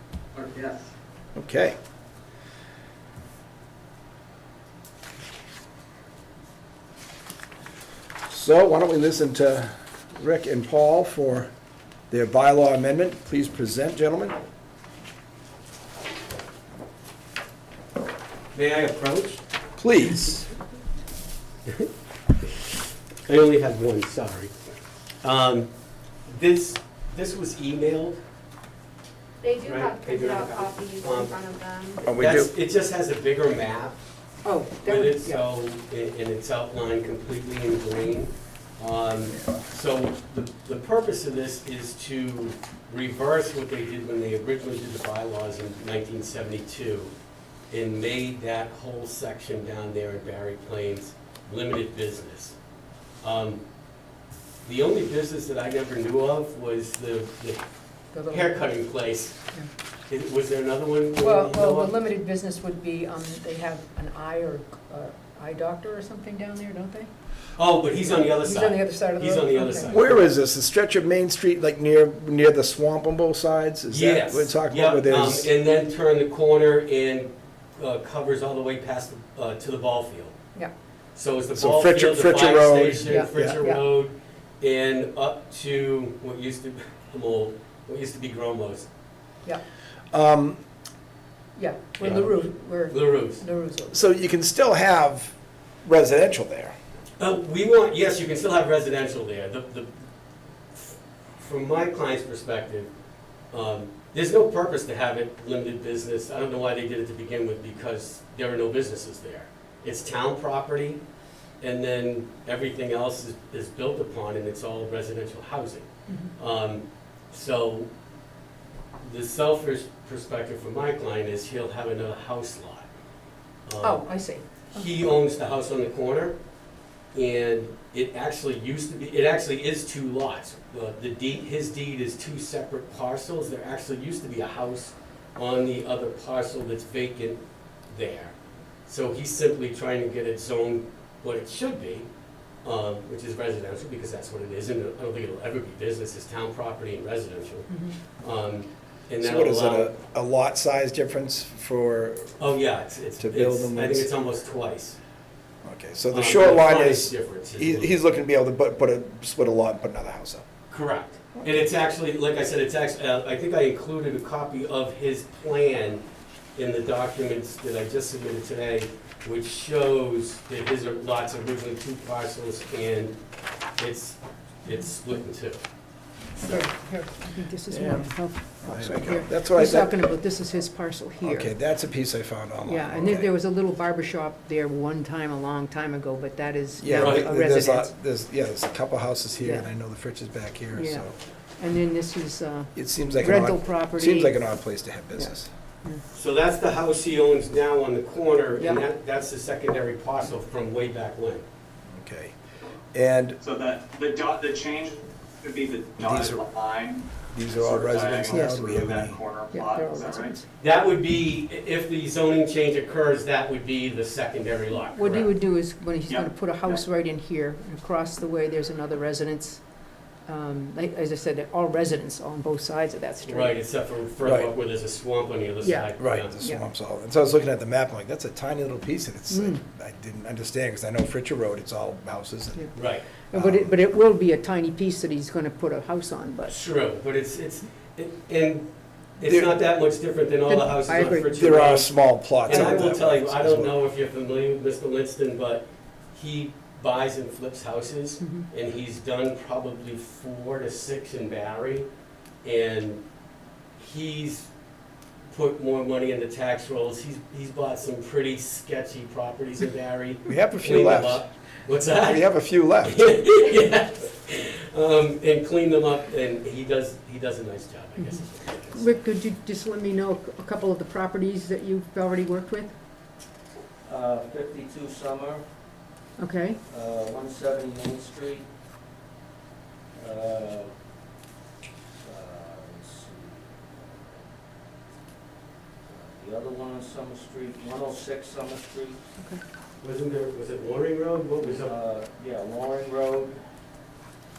Clerk, yes. okay. So why don't we listen to Rick and Paul for their bylaw amendment? Please present, gentlemen. May I approach? Please. I only have one, sorry. Um, This, this was emailed. They do Right, have they do printed have out a copy. copies Um, in front of them. Oh, we That's- do. It just has a bigger map Oh, with that would, it, yeah. so, and and it's outlined completely in green. Um, So the, the purpose of this is to reverse what they did when they originally did the bylaws in 1972 and made that whole section down there in Barry Plains limited business. Um, The only business that I never knew of was the the hair cutting place. Is- Was there another one? that you Well, know well, of? the limited business would be, um, they have an eye or, or eye doctor or something down there, don't they? Oh, but he's on the other He's side. on the other side of the He's road? on the other Okay. side. Where is this? The stretch of Main Street, like near, near the swamp on both sides? Is that Yes. what We're talking Yep, about where there's, um, And then turn the corner and uh, covers all the way past, the- uh, to the ball field. Yeah. So it's the So ball Fritcher- field, the Fritcher fire Road. station, Yeah, Fritcher yeah. Road, and up to what used to, I'm old, what used to be Gromos, um, Yeah, where Yeah. LaRue, where LaRue's. LaRue's. over. so you can still have residential there. Uh, we want, yes, you can still have residential there. The, the, from my client's perspective, um, there's no purpose to have it limited business. I don't know why they did it to begin with, because there are no businesses there. It's town property, and then everything else is, is built upon, and it's all residential housing. Mm-hmm. Um, so, the selfish perspective from my client is he'll have another house lot. Um, Oh, I see. he owns the house on the corner, and it actually used to be, it actually is two lots. The- The deed, his deed is two separate parcels, there actually used to be a house on the other parcel that's vacant there. So he's simply trying to get it zoned what it should be, um, which is residential, because that's what it is, and I don't think it'll ever be business, it's town property and residential. Mhm. Um, And So that'll what is it, a, allow, a lot size difference for, oh yeah, it's, it's, to build it's- them, I think it's- it's almost twice. okay, so the Um, short line frontage is, difference is he, little. he's looking to be able to put, put a, split a lot and put another house up. Correct. And it's actually, like I said, it's actually, I think I included a copy of his plan in the documents that I just submitted today, which shows that his lots are originally two parcels and it's, it's split in two. Here, here, I think this is Yeah. one. Oh, There you go. here. That's what I He's said. talking about, this is his parcel here. Okay, that's a piece I found online. Yeah, and there, okay. there was a little barber shop there one time, a long time ago, but that is Yeah, now right, a there- there's, residence. lot- there's, yeah, there's a couple houses here, Yeah. and I know the Fritz is back here, Yeah. so And then this is, uh, it seems like an rental odd, property. seems like an odd place to have business. So that's the house he owns now on the corner Yeah. and that, that's the secondary parcel from way back when. Okay, and So that, the dot, the change would be the These dotted are- line. these are all residents diagonal now. Yes. Do we have That any? corner Yeah, plot, they're all is that right? residents. That would be, i- if the zoning change occurs, that would be the secondary lot, What he correct? would do is, when he's gonna Yeah, put a house right in here, and across the way, there's another residence. Um, like, as I said, they're all residents on both sides of that street. Right, except for Right. further up where there's a swamp on the other Yeah. side. Right, the Yeah. swamp's all, and so I was looking at the map, I'm like, that's a tiny little piece, and it's, Mm. I didn't understand, because I know Fritcher Road, it's all houses, and Yeah. Right, And But it, but it will be a tiny piece that he's gonna put a house on, but, true, but it's, it's, it- and There- it's not that much different than all the I houses on agree. Fritz there are Road. small plots And I out will that tell way. you, I don't know if you're familiar with Mr. Linston, but he buys and flips houses, Mhm. Mm-hmm. and he's done probably four to six in Barry, and he's put more money into tax rolls, he's, he's bought some pretty sketchy properties in Barry. We have a few cleaned them left, up. What's that? we have a few left. Yes. Um, and clean them up, and he does, he does a nice job, I guess. is what it is. Mm-hmm. Rick, could you just let me know a couple of the properties that you've already worked with? Uh, 52 Summer, Okay, uh, 170 Main Street. uh, uh, let's see, uh, The other one on Summer Street, 106 Summer Street. Wasn't there, was it Loring Road? What was up? uh, Yeah, Loring Road.